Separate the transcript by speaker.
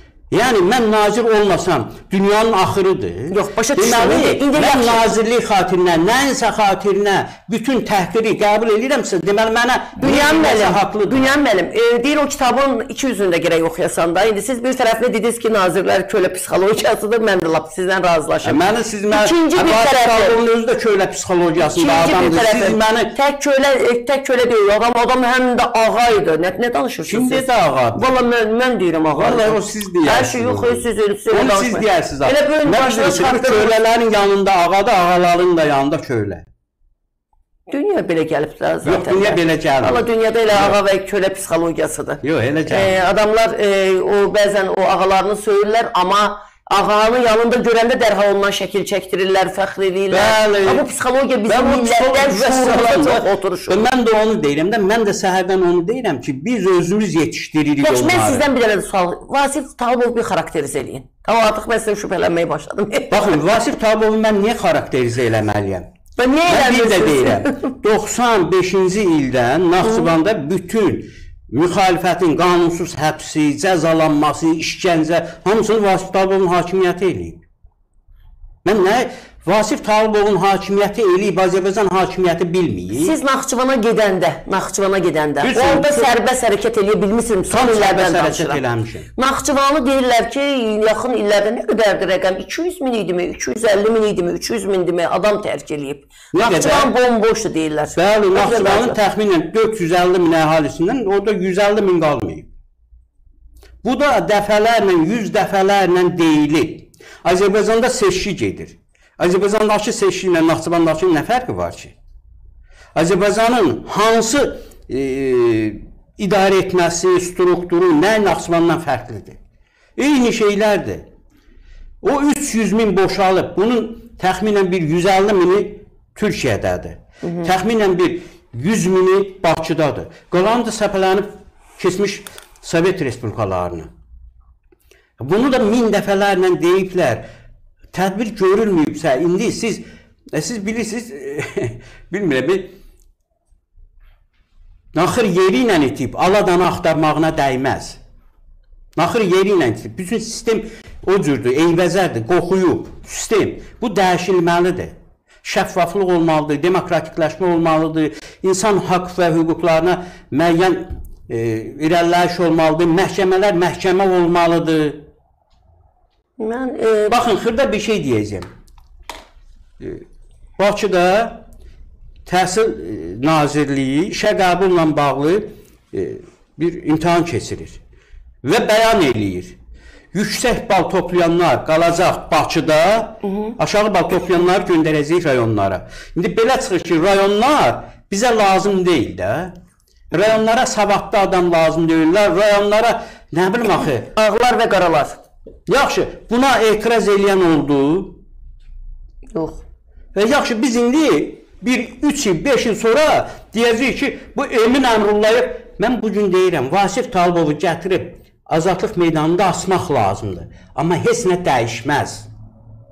Speaker 1: Yəni mən nazir olmasam dünyanın axırıdır.
Speaker 2: Yox, başa.
Speaker 1: Deməli,
Speaker 2: İndi-
Speaker 1: mən nazirlik xatirinə, nəyinsə xatirinə bütün təhqiri qəbul edirəmsə, deməli mənə
Speaker 2: Bünyan
Speaker 1: nəsə
Speaker 2: müəllim,
Speaker 1: haqlıdır.
Speaker 2: Bünyan müəllim, e, deyir o kitabın iki yüzünü də gərək oxuyasan da. İndi siz bir tərəflə dediniz ki, nazirlər kölə psixologiyasıdır. Mən də lap sizdən razılaşım.
Speaker 1: Məni siz mən
Speaker 2: İkinci bir tərəflə-
Speaker 1: Xalqovun özü də kölə psixologiyasında adamdır. Siz məni
Speaker 2: tək kölə e, tək kölə deyil. Adam adam həm də ağa idi. Nə nə danışırsınız?
Speaker 1: Kim dedi ağa?
Speaker 2: Valla mən mən deyirəm ağa.
Speaker 1: Vallahi o siz deyərsiniz.
Speaker 2: Şey yox, siz siz siz
Speaker 1: Onu siz
Speaker 2: danışmayın.
Speaker 1: deyərsiniz.
Speaker 2: Elə böyük başına
Speaker 1: bilirəm,
Speaker 2: çıxartdığınız
Speaker 1: kölələrin yanında ağadır, ağaların da yanında kölə.
Speaker 2: dünya belə gəlib də zaten.
Speaker 1: Yox, dünya belə gəlmir.
Speaker 2: Valla dünyada elə ağa və kölə psixologiyasıdır.
Speaker 1: Yox, elə
Speaker 2: E,
Speaker 1: gəlir.
Speaker 2: adamlar e, o bəzən o ağalarını söyürlər, amma ağanı yanında görəndə dərhal ondan şəkil çəkdirirlər, fəxr edirlər.
Speaker 1: Bəli.
Speaker 2: Amma bu psixologiya bizim
Speaker 1: Mən bu
Speaker 2: millətlər şuurunda çox oturuşur.
Speaker 1: Mən də onu deyirəm də, mən də səhərdən onu deyirəm ki, biz özümüz yetişdiririk
Speaker 2: mən
Speaker 1: onları.
Speaker 2: sizdən bir dənə sual. Vasif Talibov bir xarakteriz eləyin. Tamam artıq mən sizdən şübhələnməyə başladım.
Speaker 1: Baxın, Vasif Tabovu mən niyə xarakterizə eləməliyəm?
Speaker 2: Və niyə
Speaker 1: Mən bir də
Speaker 2: eləmirsiniz?
Speaker 1: deyirəm. 95-ci ildən Naxçıvanda bütün müxalifətin qanunsuz həbsi, cəzalanması, işgəncə hamısını Vasif Talibovun hakimiyyəti eləyib. Mən nə Vasif Talibovun hakimiyyəti eləyib, Azərbaycan hakimiyyəti bilməyib.
Speaker 2: Siz Naxçıvana gedəndə, Naxçıvana gedəndə,
Speaker 1: sürü-
Speaker 2: orada
Speaker 1: çox-
Speaker 2: sərbəst hərəkət eləyə bilmisiniz? Son illərdən danışıram.
Speaker 1: eləmişəm.
Speaker 2: Naxçıvanı deyirlər ki, yaxın illərdə nə qədərdir rəqəm? 200 min idimi, 250 min idimi, 300 mindimi adam tərk eləyib. Naxçıvan bomboşdur deyirlər.
Speaker 1: Bəli, Naxçıvanın təxminən 450 min əhalisindən orada 150 min qalmayıb. Bu da dəfələrlə, 100 dəfələrlə deyilib. Azərbaycanda seçki gedir. Azərbaycandakı seçki ilə Naxçıvandakı nə fərqi var ki? Azərbaycanın hansı e, idarə etməsi, strukturu nə Naxçıvandan fərqlidir? Eyni şeylərdir. O 300 min boşalıb, bunun təxminən bir 150 mini Türkiyədədir. Təxminən bir 100 mini Bakıdadır. Qalanı da səpələnib keçmiş Sovet respublikalarına. Bunu da min dəfələrlə deyiblər. Tədbir görülməyibsə, indi siz e, siz bilirsiniz, bilmirəm, bir naxır yeri ilə itib aladanı axtarmağına dəyməz. Naxır yeri ilə itib. Bütün sistem o cürdür, eybəcərdir, qoxuyub. Sistem bu dəyişilməlidir. Şəffaflıq olmalıdır, demokratikləşmə olmalıdır. İnsan haqq və hüquqlarına müəyyən e, irəliləyiş olmalıdır. Məhkəmələr məhkəmə olmalıdır.
Speaker 2: Mən e,
Speaker 1: Baxın, xırda bir şey deyəcəm. E, Bakıda Təhsil e, Nazirliyi işə qəbulla bağlı e, bir imtahan keçirir və bəyan eləyir. yüksək bal toplayanlar qalacaq Bakıda, aşağı bal toplayanlar göndərəcəyik rayonlara. İndi belə çıxır ki, rayonlar bizə lazım deyil də. Rayonlara savadlı adam lazım deyirlər. Rayonlara nə bilim axı.
Speaker 2: Ağlar və qaralar.
Speaker 1: Yaxşı, buna etiraz edən oldu.
Speaker 2: Yox.
Speaker 1: Və yaxşı biz indi bir 3 il, 5 il sonra deyəcəyik ki, bu Emin Əmrullayev mən bu gün deyirəm, Vasif Talibovu gətirib Azadlıq meydanında asmaq lazımdır. Amma heç nə dəyişməz.